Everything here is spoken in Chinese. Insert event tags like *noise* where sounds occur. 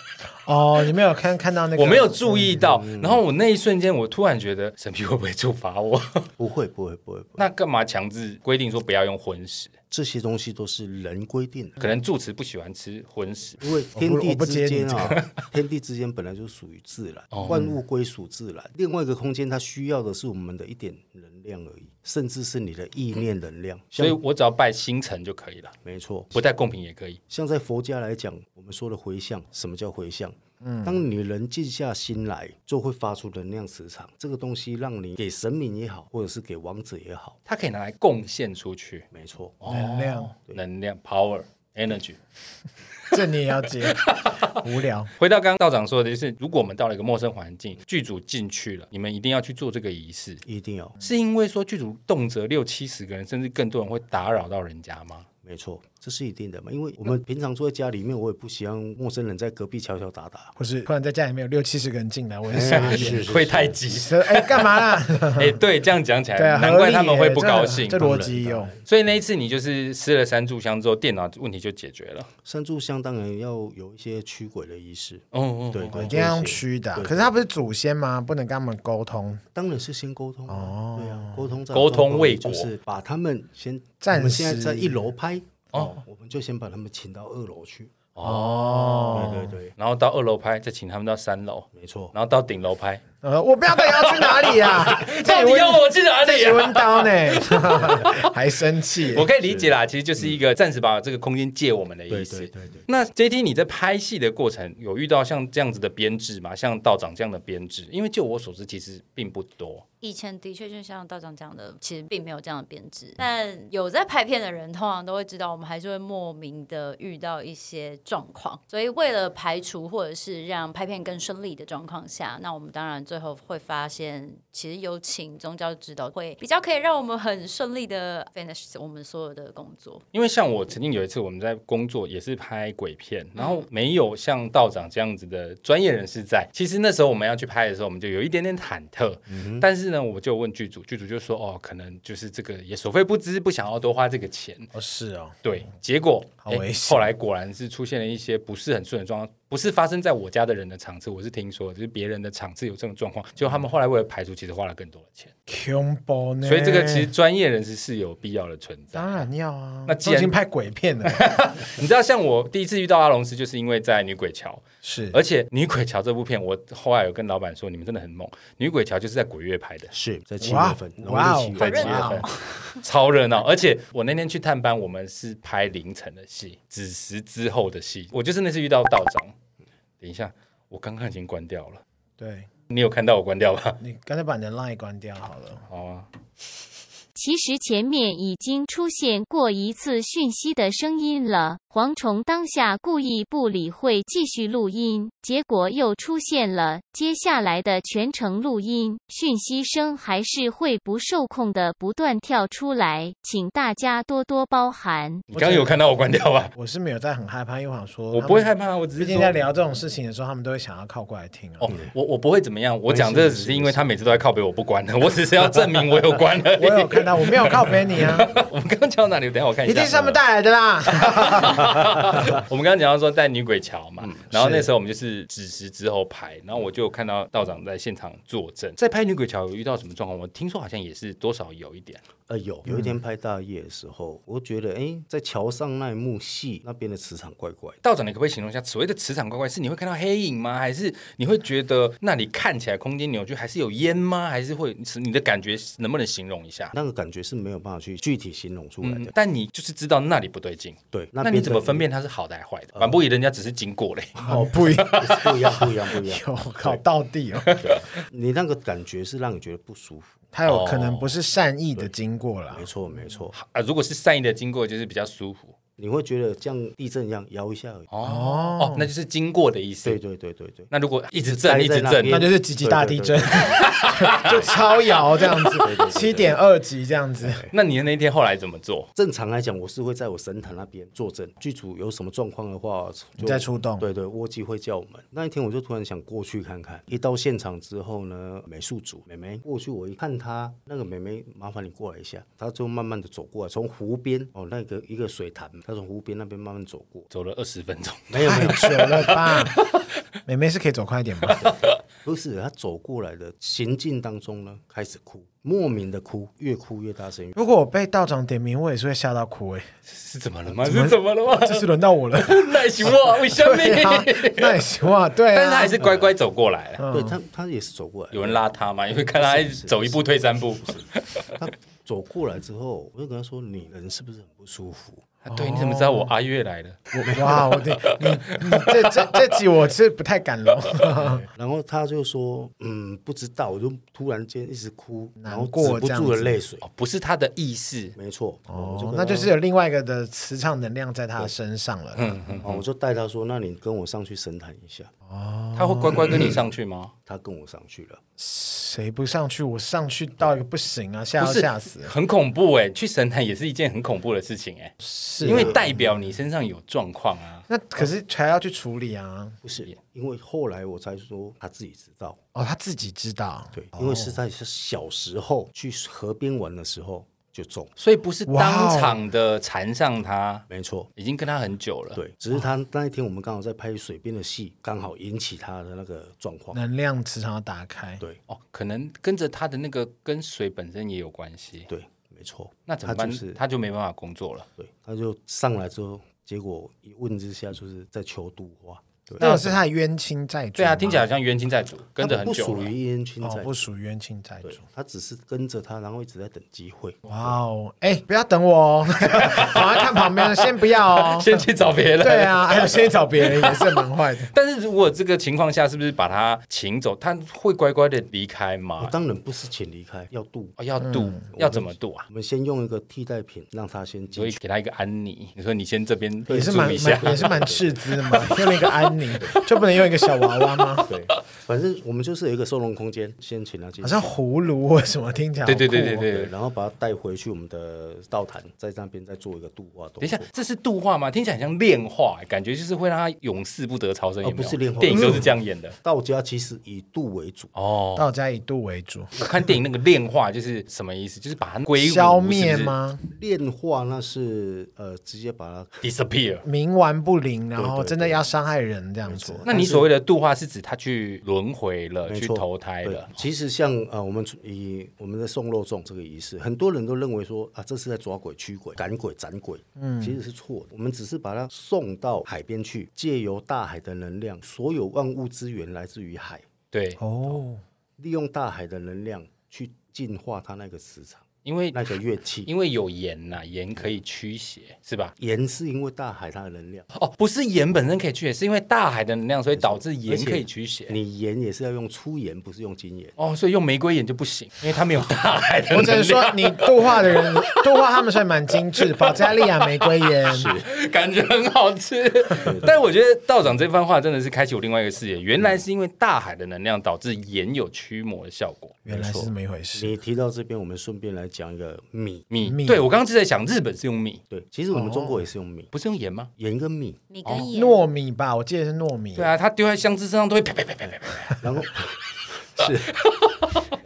哦，你没有看看到那个？我没有注意到。然后我那一瞬间，我突然觉得神明会不会处罚我？ *laughs* 不会不会不会，不会那干嘛强制规定说不要用荤食？这些东西都是人规定的。可能住持不喜欢吃荤食。因为天哦我地不之间我啊， *laughs* 天地之间本来就属于自然，哦万物归属自然。另外一个空间，它需要的是我们的一点能量而已，甚至是你的意念能嗯量。所以像我只要拜星辰就可以了，没错，不带贡品也可以。像在佛家来讲，我们说的回向，什么叫回向？嗯，当你人静下心来，就会发出能量磁场。这个东西让你给神明也好，或者是给王者也好，它可以拿来贡献出去，没错。能量，能量 power。energy。这你也要 *laughs* 接，无聊。回到刚刚道长说的，就是如果我们到了一个陌生环境，剧组进去了，你们一定要去做这个仪式，一定要，是因为说剧组动辄六七十个人，甚至更多人会打扰到人家吗？没错，这是一定的嘛。因为我们平常坐在家里面，我也不希望陌生人在隔壁敲敲打打。不是，突然在家里面有六七十个人进来，我是哎傻 *laughs* 眼。是会太 *laughs* 急？说哎，干嘛啦？ *laughs* 哎、对，这样讲起来，对啊，难合怪理他们啊耶会不这个高兴。这逻辑有。所以那一次你就是吃了三炷香之后，电脑问题就解决了。三炷香当然要有一些驱鬼的仪式，哦哦，对对，一定要用做一些虚的啊，对可是他不是祖先吗？不能跟他们沟通，当然是先沟通哦，对啊，沟通再沟通未果就是把他们先暂时我们现在在一楼拍哦，我们就先把他们请到二楼去哦，对对对，然后到二楼拍，再请他们到三楼，没错，然后到顶楼拍。呃，我不要，到底要去哪里呀、啊？ *laughs* 到底要我去哪里这啊？温刀呢？ *laughs* 还生气？我可以理解啦，其实就是一个暂时把这个空间借我们的意对思。对对对。那 J T，你在拍戏的过程有遇到像这样子的编制吗？像道长这样的编制？因为就我所知，其实并不多。以前的确就像道长讲的，其实并没有这样的编制，但有在拍片的人通常都会知道，我们还是会莫名的遇到一些状况，所以为了排除或者是让拍片更顺利的状况下，那我们当然最后会发现，其实有请宗教指导会比较可以让我们很顺利的 finish 我们所有的工作。因为像我曾经有一次，我们在工作也是拍鬼片，然后没有像道长这样子的专业人士在。其实那时候我们要去拍的时候，我们就有一点点忐忑。嗯但是呢，我就问剧组，剧组就说：“哦，可能就是这个也所费不知，不想要多花这个钱。”哦，是哦，对，结果好诶危险后来果然是出现了一些不是很顺的状况，不是发生在我家的人的场次，我是听说的，就是别人的场次有这种状况，结果他们后来为了排除，其实花了更多的钱，恐怖呢。所以这个其实专业人士是有必要的存在。哎当然要啊，那既都已然经拍鬼片了， *laughs* 你知道，像我第一次遇到阿龙斯，就是因为在《女鬼桥》，是而且《女鬼桥》这部片，我后来有跟老板说，你们真的很猛，《女鬼桥》就是在鬼月拍的。是在七哇月份，农哇哦历七月在份七月好份，超热 *laughs* 闹。而且我那天去探班，我们是拍凌晨的戏，子时之后的戏。我就是那次遇到道长。等一下，我刚刚已经关掉了，对你有看到我关掉吧？你刚才把你的 line 关掉好了。 *laughs* 好啊。其实前面已经出现过一次讯息的声音了。蝗虫当下故意不理会，继续录音，结果又出现了。接下来的全程录音，讯息声还是会不受控的不断跳出来，请大家多多包涵。你刚刚有看到我关掉吧？我是没有在很害怕，因为我想说我不会他们害怕，啊我只毕是竟在说。聊这种事情的时候，他们都会想要靠过来听啊。哦，我我不会怎么样，我讲这个只是因为他每次都在靠北，我不关的， *laughs* 我只是要证明 *laughs* 我有关而已我有看到，我没有靠北 *laughs* 你啊，我们刚刚讲到哪里？哎等一下我看一一下。定是他们带来的啦。我们刚刚讲到说在女鬼桥嘛，然后是那时候我们嗯就是子时之后排，然后我就有看到道长在现场作证，在拍女鬼桥有遇到什么状况？我听说好像也是多少有一点，呃，有嗯有一天拍大夜的时候，我觉得哎，在桥上那一幕戏那边的磁场怪怪的，道长你可不可以形容一下所谓的磁场怪怪？是你会看到黑影吗？还是你会觉得那里看起来空间扭曲，还是有烟吗？还是会是你的感觉能不能形容一下？那个个感觉是没有办法去具体形容出来的。嗯，但你就是知道那里不对劲，对，那边你的怎么分辨它是好的还是坏的？反不以人家只是经过嘞， *laughs* 哦， *laughs* 不一样， *laughs* 不一样？不一样，不一 *laughs* 样。我靠，到地哦，你那个感觉是让你觉得不舒服。他有可能不是善意的经过啦没。错，没错，啊，如果是善意的经过，就是比较舒服。你会觉得像地震一样摇一下而已。哦哦，那就是经过的意思对。对对对对，那如果一直待震，一在直那震，那边就是几级大地震，哦就超摇这样子，七点二级这样子。那你那天后来怎么做？正常来讲，我是会在我神坛那边坐镇。剧组有什么状况的话，你就再出动对对，沃基会叫我们。那一天我就突然想过去看看。一到现场之后呢，美术组美眉过去，我一看她那个美眉，麻烦你过来一下。她就慢慢的走过来，从湖边哦那个一个水潭，她从湖边那边慢慢走过。走了二十分钟，没有没太有，久 *laughs* 了吧？啊妹妹是可以走快一点吗？不是她走过来的行进当中呢，开始哭，莫名的哭，越哭越大声。越如果我被道长点名，我也是会吓到哭哎、是怎么了吗？是怎么了 *laughs* 吗？这次轮到我了，耐心哇，为什么？*laughs* 对啊，那也行啊，对啊，但是他还是乖乖走过来嗯了。对她，她也是走过来。有人拉他吗？因为看他一直走一步退三步，他走过来之后，我就跟他说：“你人是不是很不舒服啊对，你怎么知道我阿月来了？我哇，我的你你这这这集我是不太敢了，？”然后他就说：“嗯，不知道。”我就突然间一直哭，然后难过止不住的泪水。哦，不是他的意识，没错，我哦就跟，他那就是有另外一个的磁场能量在他身上了。嗯哦，我就带他说：“那你跟我上去神坛一下。他会乖乖跟你上去吗？”他跟我上去了，谁不上去，我上去到一个不行啊，吓不都是吓死。很恐怖哎、去神坛也是一件很恐怖的事情哎、是因为代表你身上有状况啊。那可是还要去处理啊。不是因为后来我才说他自己知道，哦，他自己知道。对，因为是在小时候去河边玩的时候就中，所以不是哇当哦场的缠上他，没错。已经跟他很久了。，对，只是他那一天我们刚好在拍水边的戏，刚好引起他的那个状况。能量磁场要打开。对哦，可能跟着他的那个跟水本身也有关系。对，没错。那怎么办？他他就就是没办法工作了。对，他就上来之后，结果一问之下就是在求度化，对，那个是他的冤亲债主。对啊，听起来好像冤亲债主，跟着他很不久属了。于冤亲哦债，不主，属于冤亲债主。他只是跟着他，然后一直在等机会。哇哦，哎，不要等 *laughs* 我哦，赶快看旁边的，先不要哦。先去找别人。对啊，还有先找别人也是蛮坏的。但是如果这个情况下，是不是把他请走，他会乖乖的离开吗我？当然不是请离开，要度。哦，要渡，要怎么渡啊？我们先用一个替代品让他先所进以去。给他一个安妮，你说你先这边也是蛮注意一下蛮， *laughs* 也是蛮斥资的嘛，用了一个安妮，就不能用一个小娃娃吗？对，反正我们就是有一个收容空间，先请他进好去。像葫芦或什么，听起来好对对对酷对哦对对，对。然后把他带回去我们的道坛，在那边再做一个度化动等一下作。，这是度化吗？听起来很像炼化，感觉就是会让他永世不得超生。有哦没有不是炼化电影都是这样演的。道家其实以度为主，哦，道家以度为主，我看电影那个炼化就是什么意思？就是把它归五消灭？是吗？炼化那是呃直接把它不是？Disappear。冥顽不灵，然对后对真的要伤害人这样子。那你所谓的度化是指他去轮回了，没去错投胎对了？其实像呃，我们以我们的送肉粽这个仪式，很多人都认为说啊，这是在抓鬼、驱鬼、赶鬼、斩鬼，嗯，其实是错的。我们只是把它送到海边去，借由大海的能量，所有万物资源来自于海，对，哦，利用大海的能量去净化它那个磁场、因为那个乐器。哎因为有盐呐、盐可以驱邪，是吧？盐是因为大海它的能量，哦，不是盐本身可以驱邪，是因为大海的能量，所以导致盐可以驱邪。你盐也是要用粗盐，不是用精盐。哦，所以用玫瑰盐就不行，因为它没有大海的能 *laughs* 量。我只能说，你度化 *laughs* 的人，度化他们算蛮精致，保加利亚玫瑰盐。感觉很好吃。但我觉得道长这番话真的是开启我另外一个视野，原来是因为大海的能量导致盐有驱魔的效果。原来是这么一回事。你提到这边，我们顺便来讲一个米。米，米对我刚刚是在想，日本是用米，对，其实我们中哦国也是用米，不是用盐吗？盐 *laughs* 跟米，米跟盐，糯米吧，我记得是糯米。对啊，它丢在箱子身上都会啪啪啪啪啪啪。然后是